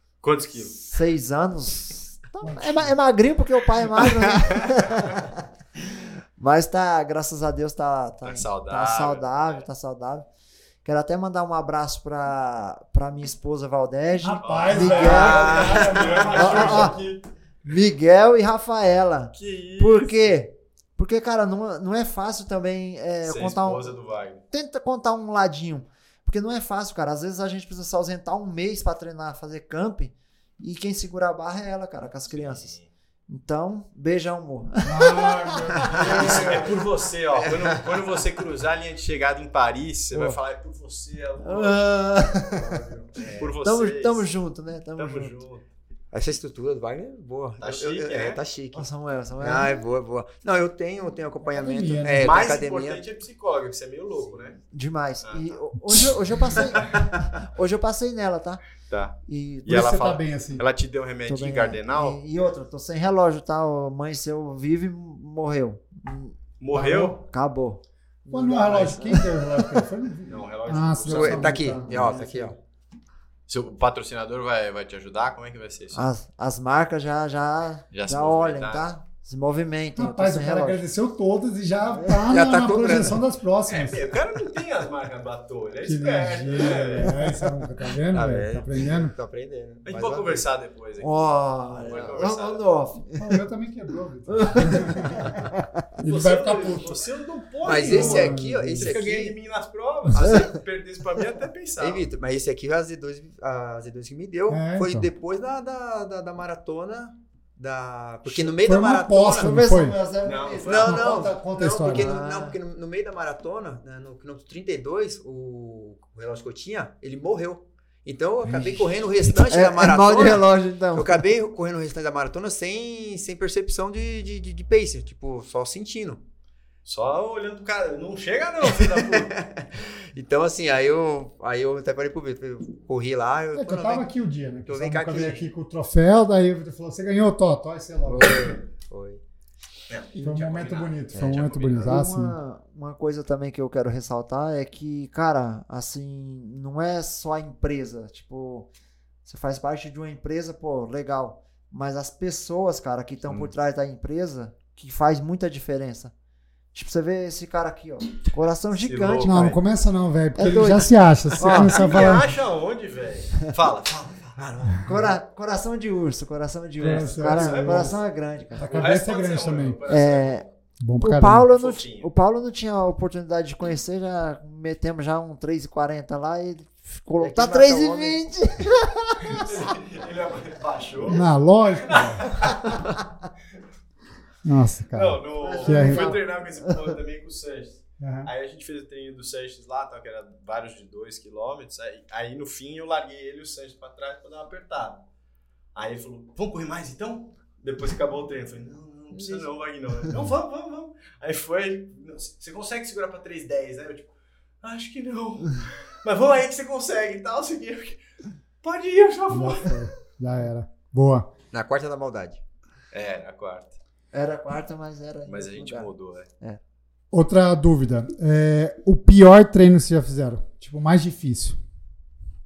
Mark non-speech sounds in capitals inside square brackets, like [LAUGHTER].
Quantos [LAUGHS] quilos? seis anos. Tá- É, ma- é magrinho porque o pai é [LAUGHS] magro, né? Mas tá, graças a Deus, tá, tá, Tá saudável. né? Tá saudável, tá saudável. Quero até mandar um abraço pra, pra minha esposa Valdege, Rapaz, Miguel. velho. [LAUGHS] Ah, ó, ó. Miguel e Rafaela. Que isso? ah. Por quê? Porque, cara, não, não é fácil também é, Você é contar um. esposa do Wagner. Tenta contar um ladinho. Porque não é fácil, cara. Às vezes a gente precisa se ausentar um mês pra treinar, fazer camp. E quem segura a barra é ela, cara, com as crianças. Então, beijão, amor. Isso é por você, ó. Quando, quando você cruzar a linha de chegada em Paris, você Pô. vai falar, é por você, amor. Ah, É por tamo, vocês. tamo junto, né? Tamo, Tamo junto. junto. Essa estrutura do Wagner é boa. Tá chique, né? é, tá chique. Ó, Samuel, Samuel. Ah, é boa, é boa. Não, eu tenho, eu tenho acompanhamento. Academia, né? É, da Mais academia. importante é psicóloga, que você é meio louco, né? Demais. Ah, E ho- hoje, eu- hoje eu passei. [LAUGHS] hoje eu passei nela, tá? Tá. E, Por ela isso você fala- tá bem assim. Ela te deu um tô remedinho bem- cardenal? E, e outra, tô sem relógio, tá? Ô, Mãe seu vive morreu. Hum, Morreu? Acabou. Pô, não é relógio. Quem deu o relógio? pra ele? Foi um no- Não, Ah, relógio. se deu- não. Ué, Tá aqui, ó, tá aqui, ó. Seu patrocinador vai, vai te ajudar? Como é que vai ser isso? As, as marcas já já Já já, se olham, movimentaram. tá? Se movimentam. eu tô Rapaz, o sem cara relógio. agradeceu todas e já tá na, na Já tá cobrando. projeção das próximas. O cara não tem as marcas da toa, ele é que esperto. ligeiro, né? velho. Você nunca tá vendo, Tá velho? vendo? Tá aprendendo? Tô aprendendo. A gente Mais pode uma conversar depois aqui. Olha, conversar. Randolph. Ah, O meu também quebrou, Vitor. Ele vai ficar não- puto. Você não vez. pode. Mas não, esse mano. aqui, ó, Você esse fica ganhando de aqui. mim nas provas. Se você perdesse pra mim, eu até pensava. Ei, Vitor, mas esse aqui, a Z2, a Z2 que me deu, É, foi então. depois da, da, da, da maratona da. Porque no meio Foi da uma maratona. aposta, não foi? Não, Não, não. conta- conta a não, história. Porque no, Ah. não, porque no, no meio da maratona, né, no quilômetro 32, o, o relógio que eu tinha, ele morreu. Então eu acabei correndo o restante É, da é mal de maratona. relógio, eu então. acabei correndo o restante da maratona sem, sem percepção de, de, de, de pace, tipo, só sentindo. Só olhando pro cara. Não chega, não, filho da [LAUGHS] puta. Então, assim, aí eu, aí eu até falei pro Vitor, eu corri lá, eu, É que eu falei, tava "Não, aqui o dia, né? Que Eu eu vim nunca cá veio aqui. aqui com o troféu, daí ele falou: você ganhou, Tó, Tó, sei lá. vem- né? Oi, oi. Foi um Tinha momento combinado. bonito, É, foi um tinha momento bonito. combinado. Ah, sim. uma, uma coisa também que eu quero ressaltar é que, cara, assim, não é só a empresa. Tipo, você faz parte de uma empresa, pô, legal. Mas as pessoas, cara, que estão Sim. por trás da empresa, que faz muita diferença. Tipo, você vê esse cara aqui, ó. Coração Esse gigante. louco. Não, não velho. começa não, velho, porque É ele doido. já se acha. Se Ó, você começar a Me falar. acha onde, velho? Fala, fala. Cora- coração de urso, coração de É, urso. isso é- Cara, isso é bom. coração é grande, cara. A O cabeça resto é pode grande ser um, também. meu, parece. É, Bom pra o, caramba. Paulo não, ti- Fofinho. o Paulo não tinha a oportunidade de conhecer, já metemos já um 3,40 lá e ele É ficou louco. que Tá mata 3,20! [LAUGHS] Ele baixou. Na lógico. velho. Nossa, cara. é Não, no, Que eu arre- fui treinar com esse povo também com o Sanches. Aham. Aí a gente fez o treino do Sanches lá, tal, que era vários de 2 km. Aí, aí no fim eu larguei ele e o Sanches pra trás pra dar uma apertada. Aí ele falou: Vamos correr mais então? Depois que acabou o treino. Eu falei: Não, não, não precisa não, Wagner. não." Não, vamos, vamos, vamos. Aí foi: "Não, Você consegue segurar pra 3,10, né? Eu tipo: Acho que [LAUGHS] não. Mas vamos aí que você consegue e tal. Assim, Pode ir, eu já vou. Já foi. Já era. Boa. Na quarta da maldade. É, na quarta. Era quarta, mas era. em Mas a outro gente lugar. mudou, né? Outra dúvida. É, o pior treino que vocês já fizeram? Tipo, o mais difícil.